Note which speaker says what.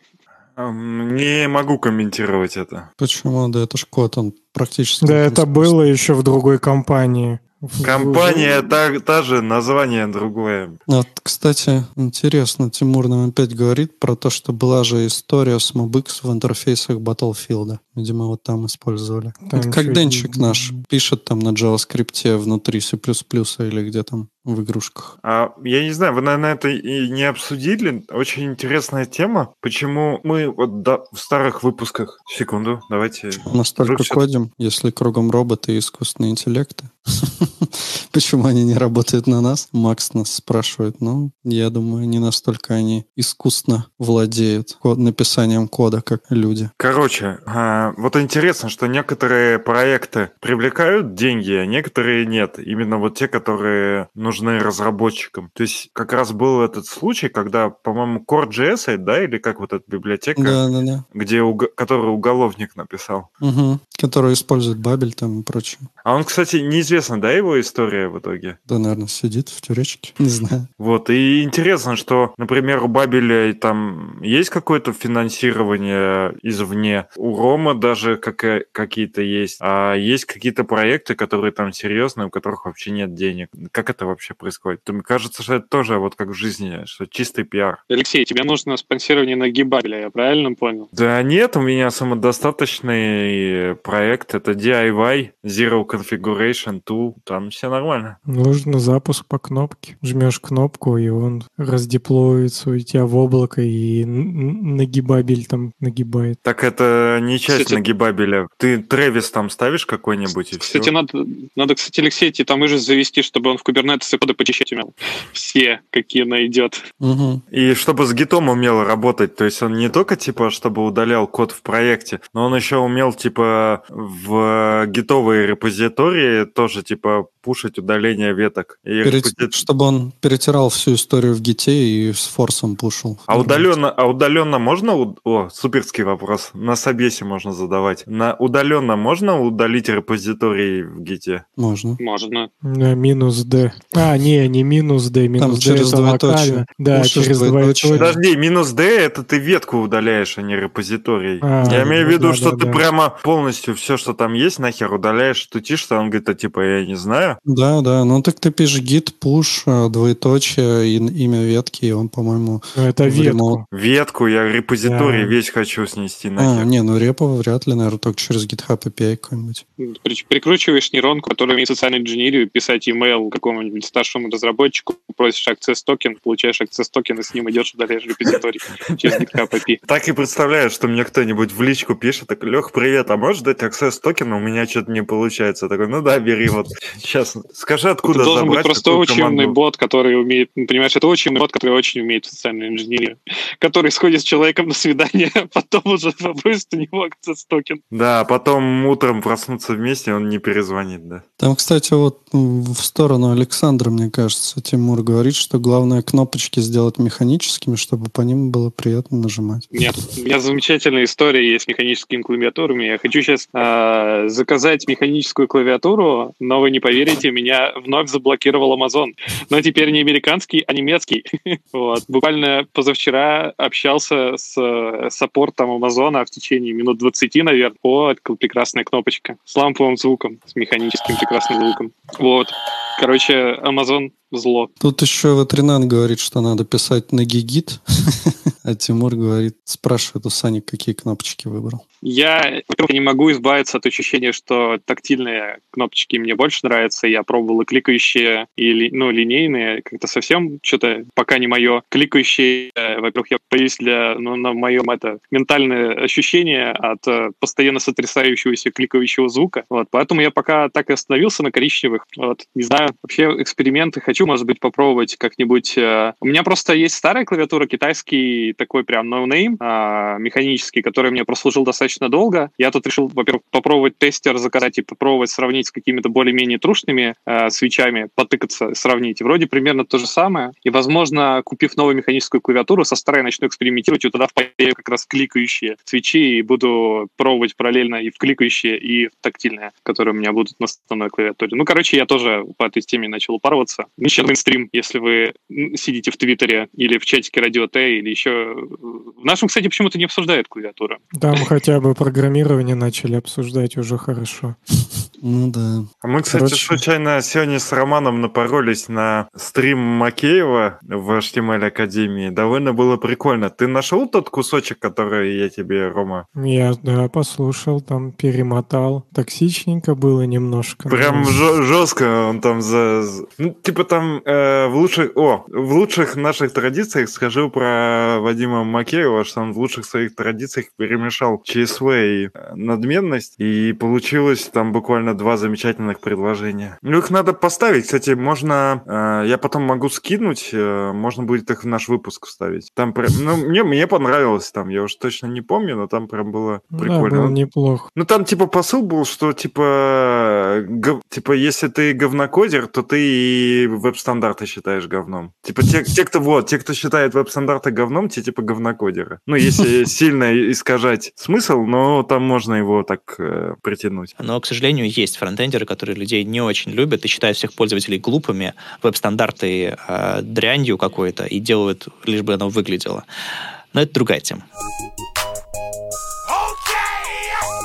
Speaker 1: Не могу комментировать это.
Speaker 2: Почему? Да это ж код, он практически...
Speaker 3: Да это было еще в другой компании.
Speaker 1: Компания та, та же, название другое.
Speaker 2: Вот, кстати, интересно, Тимур нам опять говорит про то, что была же история с MobX в интерфейсах Battlefield. Видимо, вот там использовали. Там Это как Денчик наш пишет там на JavaScript внутри C++ или где там в игрушках.
Speaker 1: А, я не знаю, вы, наверное, это и не обсудили. Очень интересная тема. Почему мы вот да, в старых выпусках... Секунду, давайте...
Speaker 2: Настолько кодим, если кругом роботы и искусственные интеллекты. Почему они не работают на нас? Макс нас спрашивает. Ну, я думаю, не настолько они искусно владеют код, написанием кода, как люди.
Speaker 1: Короче, а, вот интересно, что некоторые проекты привлекают деньги, а некоторые нет. Именно вот те, которые нужны разработчикам. То есть как раз был этот случай, когда, по-моему, Core.js, да, или как вот эта библиотека,
Speaker 2: да, да, да.
Speaker 1: где уг... который уголовник написал.
Speaker 2: Угу. Который использует Бабель там и прочее.
Speaker 1: А он, кстати, неизвестно, да, его история в итоге?
Speaker 2: Да, наверное, сидит в тюречке. Не знаю.
Speaker 1: Вот, и интересно, что, например, у Бабеля там есть какое-то финансирование извне. У Рома даже какие-то есть. А есть какие-то проекты, которые там серьезные, у которых вообще нет денег. Как это вообще происходит? Мне кажется, что это тоже вот как в жизни, что чистый пиар.
Speaker 4: Алексей, тебе нужно спонсирование на Гибабеля, я правильно понял?
Speaker 1: Да нет, у меня самодостаточный проект, это DIY, Zero Configuration Tool, там все нормально.
Speaker 3: Нужно запуск по кнопке. Жмешь кнопку, и он раздеплоится у тебя в облако, и нагибабель там нагибает.
Speaker 1: Так это не часть кстати, нагибабеля. Ты Тревис там ставишь какой-нибудь и
Speaker 4: Кстати,
Speaker 1: все?
Speaker 4: надо, надо, кстати, Алексей, тебе там выжить завести, чтобы он в Kubernetes коды почищать умел. Все, какие найдет.
Speaker 2: Угу.
Speaker 1: И чтобы с гитом умел работать, то есть он не только типа, чтобы удалял код в проекте, но он еще умел типа в гитовые репозитории тоже типа пушить удаление веток. И
Speaker 2: Перед-
Speaker 1: репози-
Speaker 2: Чтобы он перетирал всю историю в гите и с форсом пушил.
Speaker 1: А удаленно, а удаленно можно... у- О, суперский вопрос. На собесе можно задавать. На удаленно можно удалить репозиторий в гите?
Speaker 2: Можно.
Speaker 4: Можно.
Speaker 3: На минус D. А, не, не минус D, минус D
Speaker 2: через
Speaker 3: это
Speaker 2: двоеточие.
Speaker 3: локально. Да,
Speaker 2: Пушишь
Speaker 3: через
Speaker 2: двоеточие.
Speaker 1: Подожди, минус D это ты ветку удаляешь, а не репозиторий.
Speaker 3: А,
Speaker 1: Я имею в виду,
Speaker 3: да,
Speaker 1: что
Speaker 3: да,
Speaker 1: ты
Speaker 3: да.
Speaker 1: прямо полностью все, что там есть, нахер удаляешь, тутишься, он говорит, а типа, я не знаю.
Speaker 2: Да, да. Ну так ты пишешь git, push, э, двоеточие, и имя ветки, и он, по-моему...
Speaker 3: Ну, это ветку.
Speaker 1: Ветку, я репозиторий
Speaker 3: Да.
Speaker 1: весь хочу снести
Speaker 2: А,
Speaker 1: нахер.
Speaker 2: не, ну репо вряд ли, наверное, только через GitHub API какой-нибудь.
Speaker 4: При- Прикручиваешь нейронку, которая умеет социальную инженерию, писать email какому-нибудь старшему разработчику, просишь access токен, получаешь access токен, и с ним идешь, удаляешь репозиторий через GitHub API.
Speaker 1: Так и представляю, что мне кто-нибудь в личку пишет, так, Лех, привет, а можешь дать аксесс токена? У меня что-то не получается. Такой, ну да, бери вот. Сейчас, скажи, откуда
Speaker 4: это должен быть
Speaker 1: забрать,
Speaker 4: просто
Speaker 1: какую
Speaker 4: очень умный бот, который умеет, ну, понимаешь, это очень умный бот, который очень умеет в социальную инженерию, который сходит с человеком на свидание, а потом уже попросит у него access токен.
Speaker 1: Да, а потом утром проснуться вместе, он не перезвонит, да.
Speaker 2: Там, кстати, вот м, в сторону Александра, мне кажется, Тимур говорит, что главное кнопочки сделать механическими, чтобы по ним было приятно нажимать.
Speaker 4: Нет, у меня замечательная история есть с механическими клавиатурами. Я хочу сейчас заказать механическую клавиатуру, но вы не поверите, меня вновь заблокировал Amazon. Но теперь не американский, а немецкий. Вот. Буквально позавчера общался с э, саппортом Амазона в течение минут 20, наверное, по прекрасная кнопочка с ламповым звуком, с механическим прекрасным звуком. Вот. Короче, Amazon зло.
Speaker 2: Тут еще Ветринан говорит, что надо писать на гигит, а Тимур говорит, спрашивает у Сани, какие кнопочки выбрал.
Speaker 4: Я, не могу избавиться от ощущения, что тактильные кнопочки мне больше нравятся. Я пробовал и кликающие, и ну, линейные. Как-то совсем что-то пока не мое. Кликающие, э, во-первых, я боюсь для, ну, на моем это ментальное ощущение от э, постоянно сотрясающегося кликающего звука. Вот, поэтому я пока так и остановился на коричневых. Вот, не знаю, вообще эксперименты хочу, может быть, попробовать как-нибудь. э. У меня просто есть старая клавиатура, китайский такой прям ноунейм, а, механический, который мне прослужил достаточно долго. Я тут решил, во-первых, попробовать тестер заказать и попробовать сравнить с какими-то более-менее трушными э, свечами, потыкаться, сравнить. Вроде примерно то же самое. И, возможно, купив новую механическую клавиатуру, со старой начну экспериментировать, и туда впаяю как раз кликающие свечи, и буду пробовать параллельно и в кликающие, и в тактильные, которые у меня будут на основной клавиатуре. Ну, короче, я тоже по теме начал упарываться. Еще мейнстрим, если вы сидите в Твиттере или в чатике Радио Т, или еще... В нашем, кстати, почему-то не обсуждают клавиатуру.
Speaker 3: Там хотя бы программирование начали обсуждать уже хорошо.
Speaker 2: Ну да.
Speaker 1: А мы, кстати,
Speaker 3: Короче.
Speaker 1: случайно сегодня с Романом напоролись на стрим Макеева в HTML Академии. Довольно было прикольно. Ты нашел тот кусочек, который я тебе, Рома?
Speaker 3: Я, да, послушал, там перемотал. Токсичненько было немножко.
Speaker 1: Прям жестко он там за... Ну, типа там э, в лучших... О, в лучших наших традициях скажу про Вадима Макеева, что он в лучших своих традициях перемешал ЧСВ и э, надменность, и получилось там буквально два замечательных предложения. Ну, их надо поставить. Кстати, можно... э, я потом могу скинуть, э, можно будет их в наш выпуск вставить. Там прям... Ну, мне, мне понравилось там, я уж точно не помню, но там прям было
Speaker 3: Да,
Speaker 1: прикольно.
Speaker 3: было
Speaker 1: Ну,
Speaker 3: неплохо.
Speaker 1: ну там типа посыл был, что типа, гов- типа если ты говнокодер, то ты и веб-стандарты считаешь говном. Типа те, те, кто вот, те, кто считает веб-стандарты говном, те типа говнокодеры. Ну если сильно искажать смысл, но там можно его так э, притянуть.
Speaker 5: Но, к сожалению, есть фронтендеры, которые людей не очень любят и считают всех пользователей глупыми, веб-стандарты э, дрянью какой-то и делают, лишь бы оно выглядело. Но это другая тема.